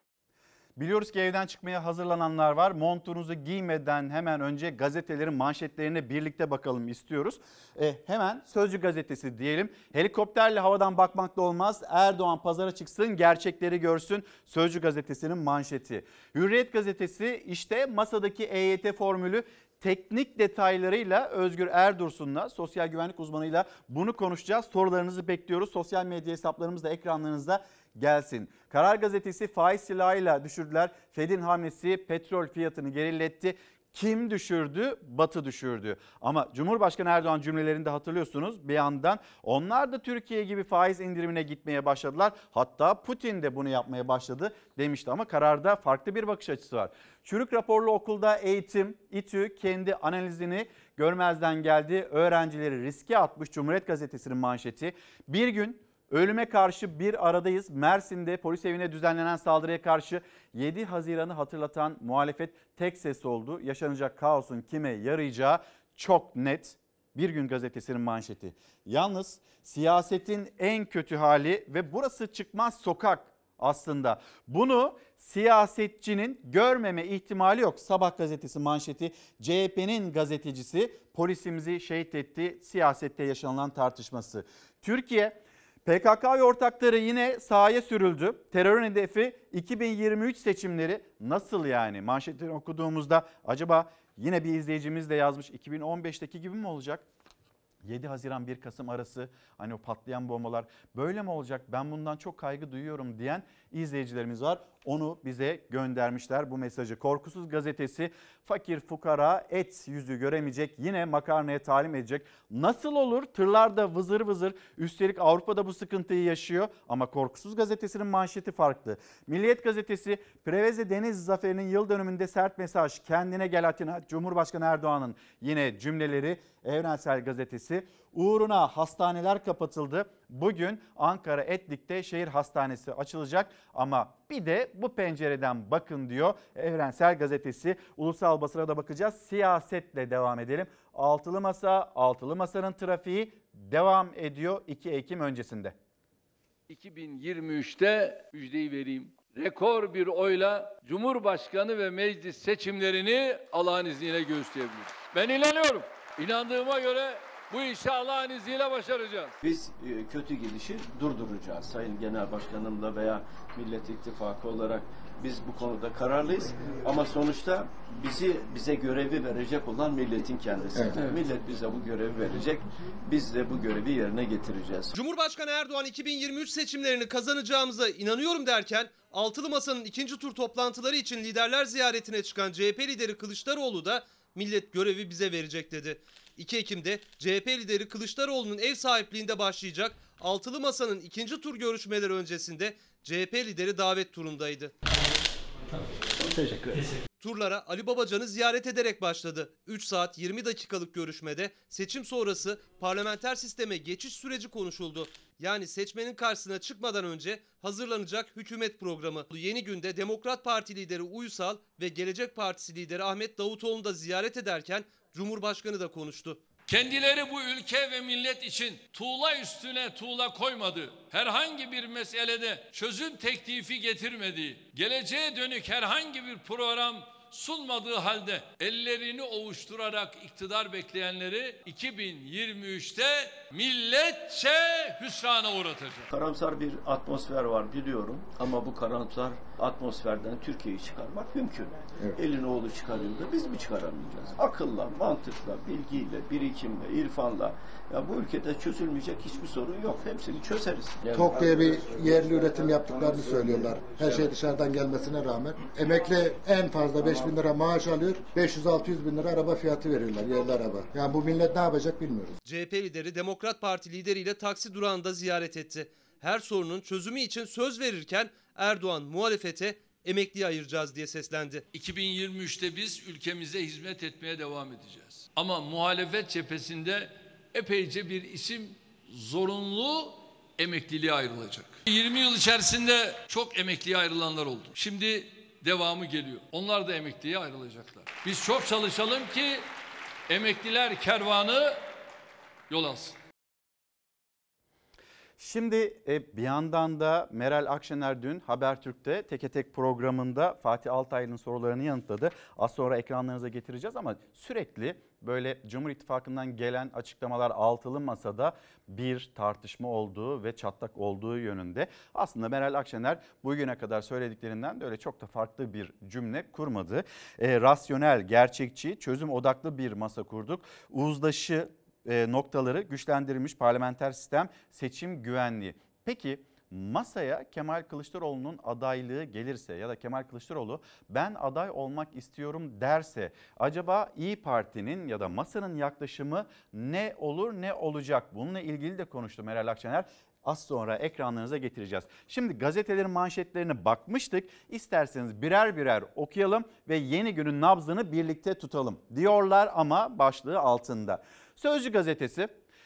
Biliyoruz ki evden çıkmaya hazırlananlar var. Montunuzu giymeden hemen önce gazetelerin manşetlerine birlikte bakalım istiyoruz. E, hemen Sözcü gazetesi diyelim. Helikopterle havadan bakmak da olmaz. Erdoğan pazara çıksın, gerçekleri görsün. Sözcü gazetesinin manşeti. Hürriyet gazetesi işte masadaki EYT formülü teknik detaylarıyla Özgür Erdursun'la sosyal güvenlik uzmanıyla bunu konuşacağız. Sorularınızı bekliyoruz. Sosyal medya hesaplarımız da ekranlarınızda gelsin. Karar gazetesi faiz silahıyla düşürdüler. Fed'in hamlesi petrol fiyatını geriletti. Kim düşürdü? Batı düşürdü. Ama Cumhurbaşkanı Erdoğan cümlelerinde hatırlıyorsunuz bir yandan onlar da Türkiye gibi faiz indirimine gitmeye başladılar. Hatta Putin de bunu yapmaya başladı demişti ama kararda farklı bir bakış açısı var. Çürük raporlu okulda eğitim, İTÜ kendi analizini görmezden geldi. Öğrencileri riske atmış Cumhuriyet Gazetesi'nin manşeti. Bir gün Ölüme karşı bir aradayız. Mersin'de polis evine düzenlenen saldırıya karşı 7 Haziran'ı hatırlatan muhalefet tek ses oldu. Yaşanacak kaosun kime yarayacağı çok net. Bir gün gazetesinin manşeti. Yalnız siyasetin en kötü hali ve burası çıkmaz sokak aslında. Bunu siyasetçinin görmeme ihtimali yok. Sabah gazetesi manşeti CHP'nin gazetecisi polisimizi şehit etti siyasette yaşanılan tartışması. Türkiye PKK ve ortakları yine sahaya sürüldü. Terörün hedefi 2023 seçimleri nasıl yani? Manşetleri okuduğumuzda acaba yine bir izleyicimiz de yazmış 2015'teki gibi mi olacak? 7 Haziran 1 Kasım arası hani o patlayan bombalar böyle mi olacak ben bundan çok kaygı duyuyorum diyen izleyicilerimiz var. Onu bize göndermişler bu mesajı. Korkusuz gazetesi fakir fukara et yüzü göremeyecek yine makarnaya talim edecek. Nasıl olur tırlarda vızır vızır üstelik Avrupa'da bu sıkıntıyı yaşıyor ama Korkusuz gazetesinin manşeti farklı. Milliyet gazetesi Preveze Deniz Zaferi'nin yıl dönümünde sert mesaj kendine gel Atina Cumhurbaşkanı Erdoğan'ın yine cümleleri Evrensel Gazetesi uğruna hastaneler kapatıldı. Bugün Ankara Etlik'te şehir hastanesi açılacak ama bir de bu pencereden bakın diyor Evrensel Gazetesi. Ulusal basına da bakacağız. Siyasetle devam edelim. Altılı Masa, Altılı Masa'nın trafiği devam ediyor 2 Ekim öncesinde. 2023'te müjdeyi vereyim. Rekor bir oyla Cumhurbaşkanı ve meclis seçimlerini Allah'ın izniyle göğüsleyebiliriz. Ben inanıyorum. İnandığıma göre bu işi Allah'ın izniyle başaracağız. Biz e, kötü gidişi durduracağız. Sayın Genel Başkanımla veya Millet İttifakı olarak biz bu konuda kararlıyız. Ama sonuçta bizi bize görevi verecek olan milletin kendisi. Millet bize bu görevi verecek. Biz de bu görevi yerine getireceğiz. Cumhurbaşkanı Erdoğan 2023 seçimlerini kazanacağımıza inanıyorum derken Altılı Masa'nın ikinci tur toplantıları için liderler ziyaretine çıkan CHP lideri Kılıçdaroğlu da millet görevi bize verecek dedi. 2 Ekim'de CHP lideri Kılıçdaroğlu'nun ev sahipliğinde başlayacak Altılı Masa'nın ikinci tur görüşmeleri öncesinde CHP lideri davet turundaydı. Turlara Ali Babacan'ı ziyaret ederek başladı. 3 saat 20 dakikalık görüşmede seçim sonrası parlamenter sisteme geçiş süreci konuşuldu. Yani seçmenin karşısına çıkmadan önce hazırlanacak hükümet programı. Yeni günde Demokrat Parti lideri Uysal ve Gelecek Partisi lideri Ahmet Davutoğlu'nu da ziyaret ederken Cumhurbaşkanı da konuştu. Kendileri bu ülke ve millet için tuğla üstüne tuğla koymadı. Herhangi bir meselede çözüm teklifi getirmediği, geleceğe dönük herhangi bir program sunmadığı halde ellerini ovuşturarak iktidar bekleyenleri 2023'te milletçe hüsrana uğratacak. Karamsar bir atmosfer var biliyorum ama bu karamsar atmosferden Türkiye'yi çıkarmak mümkün. Elin oğlu çıkarıyor da biz mi çıkaramayacağız? Akılla, mantıkla, bilgiyle, birikimle, irfanla. Ya bu ülkede çözülmeyecek hiçbir sorun yok. Hepsini çözeriz. Yani- Tok diye bir yerli üretim yaptıklarını söylüyorlar. Her şey dışarıdan gelmesine rağmen. Emekli en fazla 5 bin lira maaş alıyor. 500-600 bin lira araba fiyatı veriyorlar yerli araba. Yani bu millet ne yapacak bilmiyoruz. CHP lideri Demokrat Parti lideriyle taksi durağında ziyaret etti. Her sorunun çözümü için söz verirken Erdoğan muhalefete emekliye ayıracağız diye seslendi. 2023'te biz ülkemize hizmet etmeye devam edeceğiz. Ama muhalefet cephesinde epeyce bir isim zorunlu emekliliğe ayrılacak. 20 yıl içerisinde çok emekliye ayrılanlar oldu. Şimdi devamı geliyor. Onlar da emekliye ayrılacaklar. Biz çok çalışalım ki emekliler kervanı yol alsın. Şimdi e, bir yandan da Meral Akşener dün Habertürk'te Teke Tek programında Fatih Altaylı'nın sorularını yanıtladı. Az sonra ekranlarınıza getireceğiz ama sürekli böyle Cumhur İttifakı'ndan gelen açıklamalar altılı masada bir tartışma olduğu ve çatlak olduğu yönünde. Aslında Meral Akşener bugüne kadar söylediklerinden de öyle çok da farklı bir cümle kurmadı. E, rasyonel, gerçekçi, çözüm odaklı bir masa kurduk. Uzlaşı noktaları güçlendirilmiş parlamenter sistem seçim güvenliği. Peki masaya Kemal Kılıçdaroğlu'nun adaylığı gelirse ya da Kemal Kılıçdaroğlu ben aday olmak istiyorum derse acaba İyi Parti'nin ya da masanın yaklaşımı ne olur ne olacak? Bununla ilgili de konuştu Meral Akşener. Az sonra ekranlarınıza getireceğiz. Şimdi gazetelerin manşetlerine bakmıştık. İsterseniz birer birer okuyalım ve yeni günün nabzını birlikte tutalım diyorlar ama başlığı altında. Sözcü gazetesi